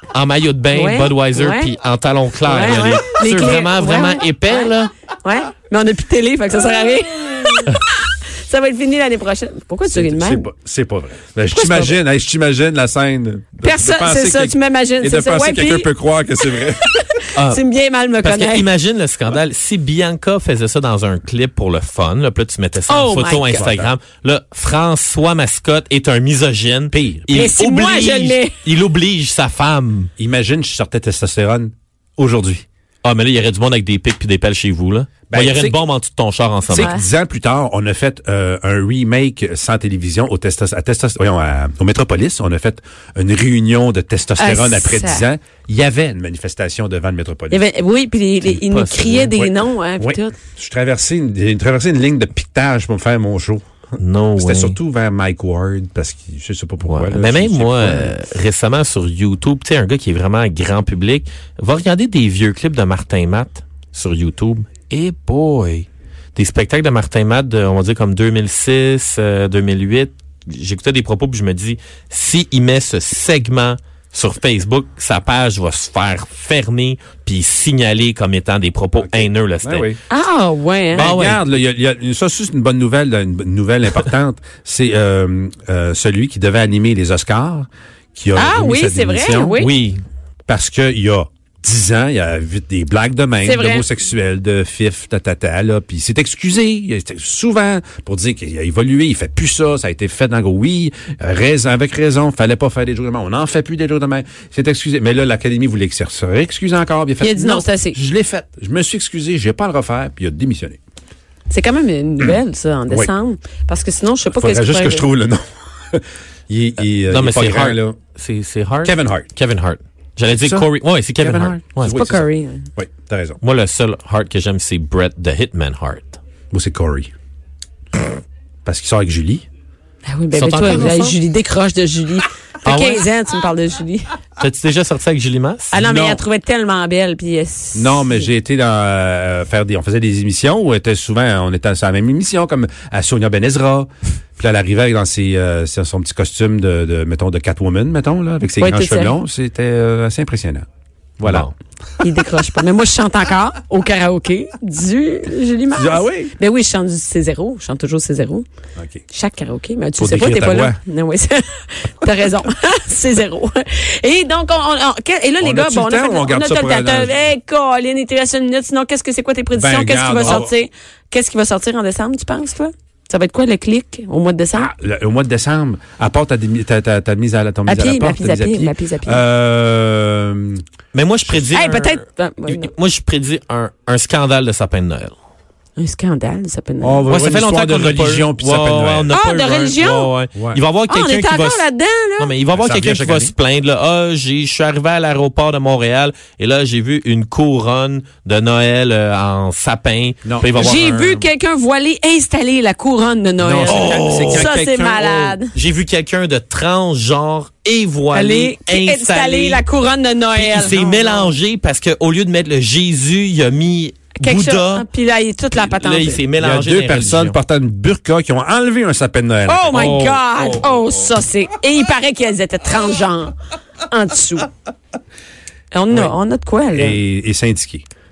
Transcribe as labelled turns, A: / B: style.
A: En maillot de bain,
B: Ouais.
A: Budweiser,
B: Ouais.
A: puis en talons clairs.
B: Ouais,
A: là, les-
B: ouais. Les
A: C'est
B: clés.
A: vraiment,
B: Ouais,
A: vraiment
B: ouais.
A: épais, là.
B: Ouais. Mais on n'a plus de télé, fait que ça sert à rien. ça va être fini l'année prochaine. Pourquoi tu ris de
C: C'est
B: même?
C: pas, c'est pas vrai. Ben, je t'imagine, hey, je t'imagine la scène. de- de
B: Personne,
C: penser
B: c'est ça,
C: que-
B: tu m'imagines.
C: Et de
B: C'est ça.
C: penser
B: Ouais,
C: que quelqu'un
B: puis,
C: peut croire que c'est vrai.
B: tu me bien mal me
A: Parce que
B: connais.
A: imagine le scandale. Si Bianca faisait ça dans un clip pour le fun, là, puis là tu mettais ça
B: Oh
A: en photo
B: my God.
A: Instagram, là, François Mascotte est un misogyne. Pire. Il
B: Mais si moi, je l'ai.
A: Il oblige sa femme.
C: Imagine, je sortais testostérone aujourd'hui.
A: Ah, mais là, il y aurait du monde avec des pics puis des pelles chez vous, là.
C: Ben,
A: Bon, il y
C: tu
A: aurait
C: sais
A: une bombe en dessous de ton char
C: Tu
A: ensemble.
C: sais
B: Ouais.
C: que dix ans plus tard, on a fait euh, un remake sans télévision au testos, à testos, voyons, à- au Métropolis. On a fait une réunion de testostérone
B: Ah,
C: après
B: ça.
C: 10 ans. Il y avait une manifestation devant le Métropolis.
B: Il y avait- oui, puis les- les- ils nous
A: possible.
B: criaient des
C: Oui.
B: noms, hein, puis
C: Oui.
B: tout.
C: Je traversais une, j'ai traversé une ligne de piquetage pour me faire mon show.
A: Non,
C: C'était
A: ouais.
C: surtout vers Mike Ward parce que je sais pas pourquoi.
A: Ouais.
C: là,
A: Mais
C: je
A: même
C: sais
A: moi,
C: pas.
A: euh, récemment sur YouTube, tu sais, un gars qui est vraiment grand public, va regarder des vieux clips de Martin Matt sur YouTube. Et boy! Des spectacles de Martin Matt, de, on va dire comme 2006, euh, 2008. J'écoutais des propos puis je me dis, si il met ce segment sur Facebook, sa page va se faire fermer puis signaler comme étant des propos haineux. Là, c'était-
C: Ben oui.
B: Ah, ouais, hein?
C: Ben,
A: Ah ouais.
C: regarde, là, il y a- il y a- ça, c'est une bonne nouvelle, là, une bonne nouvelle importante. c'est euh, euh, celui qui devait animer les Oscars, qui a
B: Ah
C: remis
B: oui,
C: sa
B: c'est vrai,
C: démission
B: oui.
A: oui.
C: parce qu'il y a dix ans, il y a vite des blagues de même,
B: C'est vrai.
C: d'homosexuels, de fif, tatata, là, puis il s'est excusé il s'est- souvent pour dire qu'il a évolué, il fait plus ça, ça a été fait dans le oui, euh, raison avec raison, fallait pas faire des jours de même, on n'en fait plus des jours de même, il s'est excusé. Mais là, l'Académie voulait que ça se réexcuse encore, puis
B: Il
C: fait,
B: a dit non, c'est assez.
C: Je l'ai fait, je me suis excusé, je vais pas à le refaire, puis il a démissionné.
B: C'est quand même une nouvelle, ça, en décembre. Parce que sinon, je sais pas
C: Faudrait
B: qu'est-ce
C: juste
B: pourrait
C: que je trouve le nom. il, est- il est- il
A: non,
C: est
A: mais
C: pas
A: c'est
C: grand,
A: Hart.
C: là.
A: C'est, c'est Hart.
C: Kevin Hart.
A: Kevin Hart. J'allais
C: C'est
A: dire
C: ça?
A: Corey. Ouais, c'est Kevin,
C: Kevin
A: Hart.
C: Hart.
A: Ouais.
C: C'est
B: arriver.
C: Oui,
B: Pas Curry. hein.
C: Oui, t'as raison.
A: Moi, le seul Hart que j'aime, c'est Brett the Hitman Hart.
C: Moi, c'est Corey. Parce qu'il sort avec Julie.
B: Ah oui, ben,
A: Ils sont
B: ben, toi,
A: encore
B: hey,
A: ensemble?
B: Julie, décroche de Julie. Fait
A: Ah ouais?
B: 15 ans, tu me parles de Julie.
A: T'as-tu déjà sorti avec Julie Masse?
B: Ah non, mais
C: Non.
B: elle la trouvait tellement belle. Puis, euh, c-
C: Non, mais j'ai été dans euh, faire des. On faisait des émissions où était souvent, on était sur la même émission, comme à Sonia Benezra. Puis là, elle arrivait dans ses, euh, son son petit costume de, de, mettons, de Catwoman, mettons, là, avec ses
B: Ouais,
C: grands
B: tout
C: cheveux
B: ça.
C: longs. C'était euh, assez impressionnant. Voilà.
A: Bon.
B: Il décroche pas. Mais moi, je chante encore au karaoké du Julie Mars.
C: Ah oui?
B: Ben oui, je chante du C0. Je chante toujours C0.
C: OK.
B: Chaque karaoké, mais tu
C: Pour
B: sais pas, t'es
C: décrire ta
B: pas
C: voix.
B: là. Non, oui, c'est- t'as raison. c'est zéro. Et donc, on, on- on- que- et là, les
C: On
B: gars,
C: a-tu
B: bon,
C: le
B: on
C: temps
B: a fait,
C: ou on garde
B: a
C: ça
B: tout
C: pour
B: le temps.
C: la-
B: Hey, Colin, il te reste une minute. Sinon, qu'est-ce que c'est quoi tes prédictions?
C: Ben,
B: qu'est-ce qui va
C: garde, on-
B: sortir? Qu'est-ce qui va sortir en décembre, tu penses, toi? Ça va être quoi, le clic, au mois de décembre?
C: Ah, le- au mois de décembre, à part ta, démi- ta, ta, ta mise à la, ton
B: À
C: mise à la
B: pied, ma
C: porte,
B: mise
C: ta
B: à pied, ma mise à pied.
C: Euh,
A: Mais moi, je prédis.
B: Hey,
A: un-
B: peut-être- Ah, ouais, non.
A: Moi, je prédis un, un scandale de sapin de Noël.
B: Un scandale, ça peut être.
C: on va voir
A: Ouais,
C: une histoire de
A: qu'on n'a pas eu-
C: religion puis de
A: Ouais,
C: sapin de
A: ouais,
C: Noël.
A: on n'a
B: Ah,
A: pas
B: de
A: eu un-
B: religion?
A: Ouais, ouais.
C: Ouais.
A: Il va y avoir
B: Ah, on
A: quelqu'un
B: est
A: qui va.
B: encore
A: se-
B: là-dedans, là.
A: Non, mais il va y avoir
C: Ça
A: quelqu'un
C: revient
A: qui
C: chaque
A: va
C: année.
A: se plaindre, là. Ah, j'ai, je suis arrivé à l'aéroport de Montréal et là, j'ai vu une couronne de Noël euh, en sapin.
C: Non.
A: Puis il va y avoir
B: J'ai
A: un-
B: vu quelqu'un voilé installer la couronne de Noël.
C: Non, c'est quand- c'est quand
B: ça, c'est
C: quelqu'un-
B: malade.
A: Oh, J'ai vu quelqu'un de transgenre et
B: Allez,
A: voilé
B: installer
A: installé.
B: la couronne de Noël.
A: il s'est
B: Non,
A: mélangé parce que au lieu de mettre le Jésus, il a mis
B: Quelque chose.
A: Bouddha.
B: hein, Puis là, il est toute la patente.
A: Là, il s'est
C: Il y a
A: mélangé.
C: deux
A: les
C: personnes
A: religions.
C: portant une burqa qui ont enlevé un sapin de Noël.
B: Oh my
A: Oh,
B: God!
A: oh,
B: Oh, ça c'est. Et il paraît qu'elles étaient transgenres en dessous. On a, on a de quoi, là.
C: Et, et syndiqué.